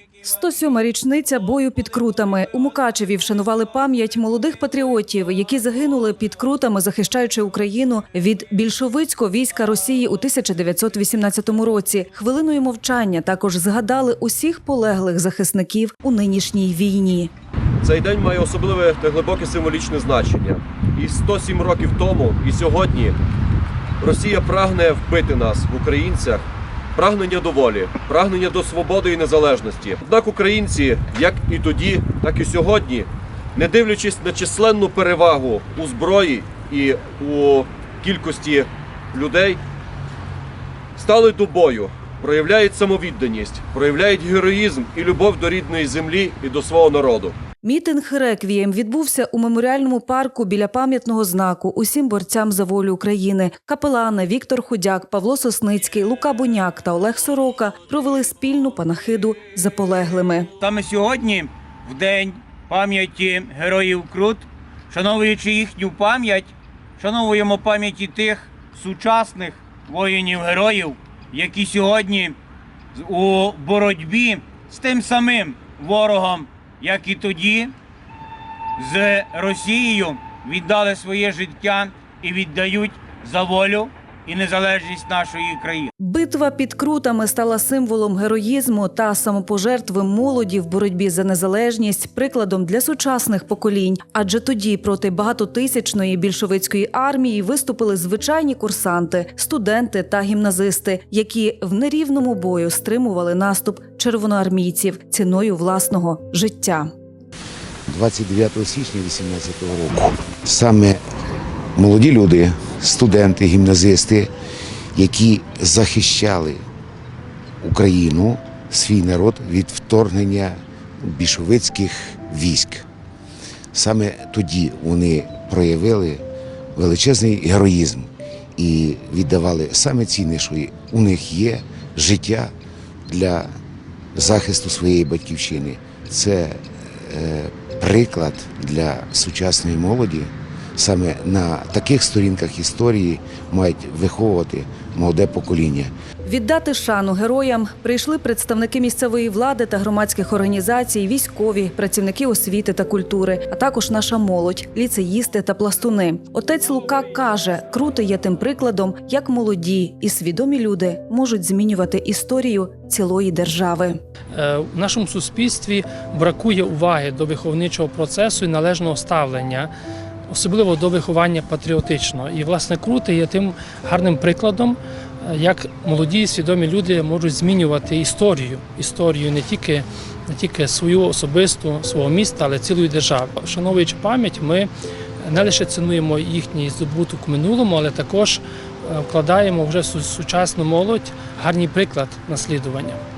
107-ма річниця бою під крутами. У Мукачеві вшанували пам'ять молодих патріотів, які загинули під крутами, захищаючи Україну від більшовицького війська Росії у 1918 році. Хвилиною мовчання також згадали усіх полеглих захисників у нинішній війні. Цей день має особливе та глибоке символічне значення. І 107 років тому, і сьогодні Росія прагне вбити нас, в українцях, прагнення до волі, прагнення до свободи і незалежності. Однак українці, як і тоді, так і сьогодні, не дивлячись на численну перевагу у зброї і у кількості людей, стали до бою, проявляють самовідданість, проявляють героїзм і любов до рідної землі і до свого народу. Мітинг реквієм відбувся у меморіальному парку біля пам'ятного знаку усім борцям за волю України. Капелани Віктор Худяк, Павло Сосницький, Лука Буняк та Олег Сорока провели спільну панахиду за полеглими. Саме сьогодні, в день пам'яті героїв Крут, шановуючи їхню пам'ять, шановуємо пам'яті тих сучасних воїнів-героїв, які сьогодні у боротьбі з тим самим ворогом, як і тоді, з Росією віддали своє життя і віддають за волю і незалежність нашої країни. Битва під крутами стала символом героїзму та самопожертви молоді в боротьбі за незалежність, прикладом для сучасних поколінь. Адже тоді проти багатотисячної більшовицької армії виступили звичайні курсанти, студенти та гімназисти, які в нерівному бою стримували наступ червоноармійців ціною власного життя. 29 січня 2018 року. Саме молоді люди, студенти, гімназисти, які захищали Україну, свій народ від вторгнення більшовицьких військ. Саме тоді вони проявили величезний героїзм і віддавали саме цінне, що у них є життя для захисту своєї батьківщини. Це е, приклад для сучасної молоді. Саме на таких сторінках історії мають виховувати молоде покоління. Віддати шану героям прийшли представники місцевої влади та громадських організацій, військові, працівники освіти та культури, а також наша молодь, ліцеїсти та пластуни. Отець Лука каже, крути є тим прикладом, як молоді і свідомі люди можуть змінювати історію цілої держави. Е, В нашому суспільстві бракує уваги до виховничого процесу і належного ставлення, особливо до виховання патріотичного. І, власне, крути є тим гарним прикладом, е, як молоді свідомі люди можуть змінювати історію, історію не тільки, не тільки свою особисту, свого міста, але цілої держави. Шановуючи пам'ять, ми не лише цінуємо їхній здобуток у минулому, але також е, вкладаємо вже в сучасну молодь гарний приклад наслідування.